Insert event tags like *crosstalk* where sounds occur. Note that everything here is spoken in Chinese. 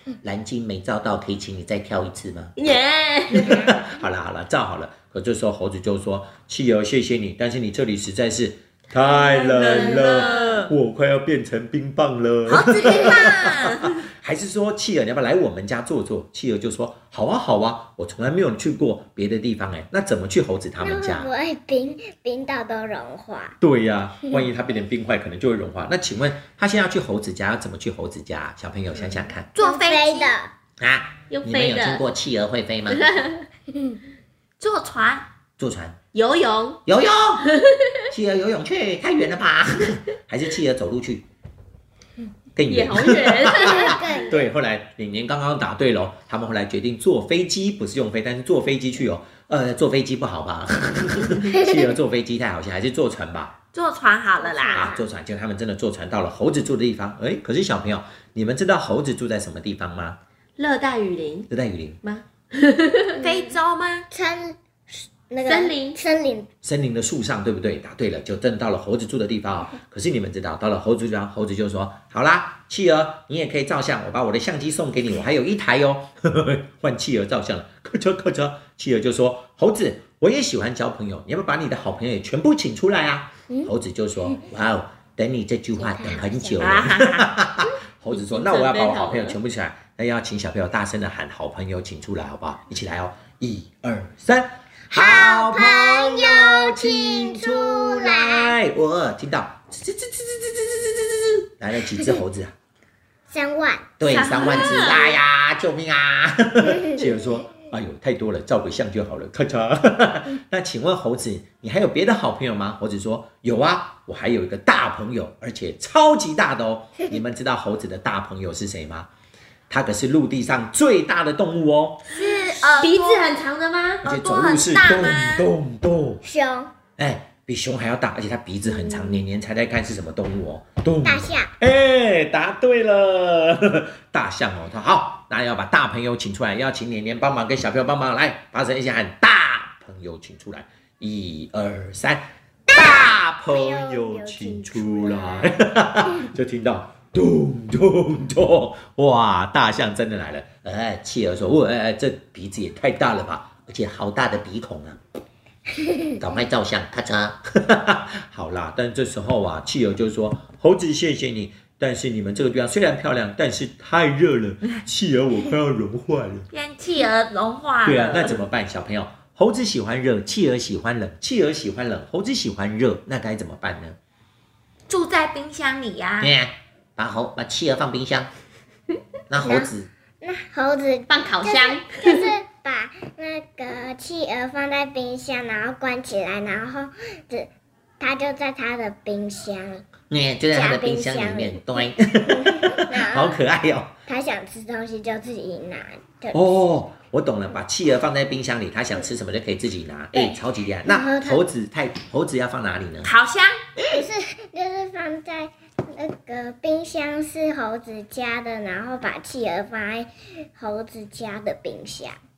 蓝鲸没照到，可以请你再跳一次吗？耶！好了好了，照好了。可这时候猴子就说：“企鹅，谢谢你，但是你这里实在是太冷 *laughs* 了，我快要变成冰棒了。猴子冰棒，还是说企鹅，你要不要来我们家坐坐？”企鹅就说：“好啊好啊，我从来没有去过别的地方哎，那怎么去猴子他那们会家不？”会冰冰到都融化？ *laughs* 对 *laughs* 呀、万一它变成冰块，可能就会融化。那请问他现在要去猴子家，要怎么去猴子家？小朋友想想看坐用飞飞机的，啊！用你们飞有听的，过企鹅会 *laughs* 飞吗？坐船，坐船。游泳，游泳， *laughs* 企鹅游泳去太远了吧？ *laughs* 还是企鹅走路去？*laughs* *laughs* 更也远好。远。 *laughs* 对，对，后来李宁刚刚答对了哦，他们后来决定坐飞机，不是用飞，但是坐飞机去哦。呃，坐飞机不好吧？ *laughs* 企鹅坐飞机太好笑，还是坐船吧？坐船好了啦。啊，坐船，结果他们真的坐船到了猴子住的地方。哎，可是小朋友，你们知道猴子住在什么地方吗？ *laughs* 热带雨林热带雨林、吗？非洲吗？森那个森林森林森林的树上，对不对？答对了，就真的到了猴子住的地方哦。 *laughs* 可是你们知道，到了猴子住地方，猴子就说：“好啦，企鹅，你也可以照相，我把我的相机送给你，我还有一台哟、哦。” *laughs* 换企鹅照相了，咔嚓咔嚓，企鹅就说：“猴子，我也喜欢交朋友，你要不要把你的好朋友也全部请出来啊？”猴子就 *laughs* 说：“哇哦，等你这句话等很久了。啊哈哈，猴子说：“已经那我要准备把我好好朋友了全部请来，那要请小朋友大声的喊好朋友请出来，好不好？一起来哦，一二三，好朋友请出来！我听到吱吱吱吱吱吱吱吱吱吱吱，来了几只猴子啊？三万，对，三三万只！哎呀，救 *laughs* 命啊！企鹅说：哎呦，太多了，照个相就好了，咔嚓。 *laughs* 那请问猴子，你还有别的好朋友吗？猴子说：有啊，我还有一个大朋友，而且超级大的 *laughs* 哦。你们知道猴子的大朋友是谁吗？它可是陆地上最大的动物 *laughs* 哦，是耳朵鼻子很长的吗？而且耳走朵路很是大咚吗咚咚，熊哎，比熊还要大，而且它鼻子很长。年年猜猜看是什么动物哦？咚嗯大象，哎，答对了， *laughs* 大象哦，他好，那要把大朋友请出来，要请年年帮忙，跟小朋友帮忙，来，大声一起喊大朋友请出来，一二三，大朋友请出来， *laughs* 就听到咚咚咚，哇，大象真的来了，哎，企鹅说，哇，哎哎，这鼻子也太大了吧，而且好大的鼻孔啊。赶快照相，咔嚓！ *laughs* 好啦，但这时候啊，企鹅就说：“猴子，谢谢你，但是你们这个地方虽然漂亮，但是太热 *laughs* 了，企鹅我快要融化了。变企鹅融化了。对啊，那怎么办，小朋友？猴子喜欢热，企鹅喜欢冷，企鹅喜欢冷，猴子喜欢热，那该怎么办呢？住在冰箱里呀、哎呀把猴把企鹅放冰 *laughs* 箱，那猴子那猴子放烤箱，就是把那个企鹅放在冰箱，然后关起来，然后只它就在它的 *laughs* 冰箱，哎就在他的加冰冰箱里箱面，啊对，然好后可爱哦哟、它想吃东西就自己拿。就哦，我懂了，把企鹅放在冰箱里，它想吃什么就可以自己拿，哎、对超级厉害。然后那它猴子太猴子要放哪里 *laughs* 呢？烤箱就是放在那个冰箱是猴子家的，然后把企鹅放在猴子家的冰箱，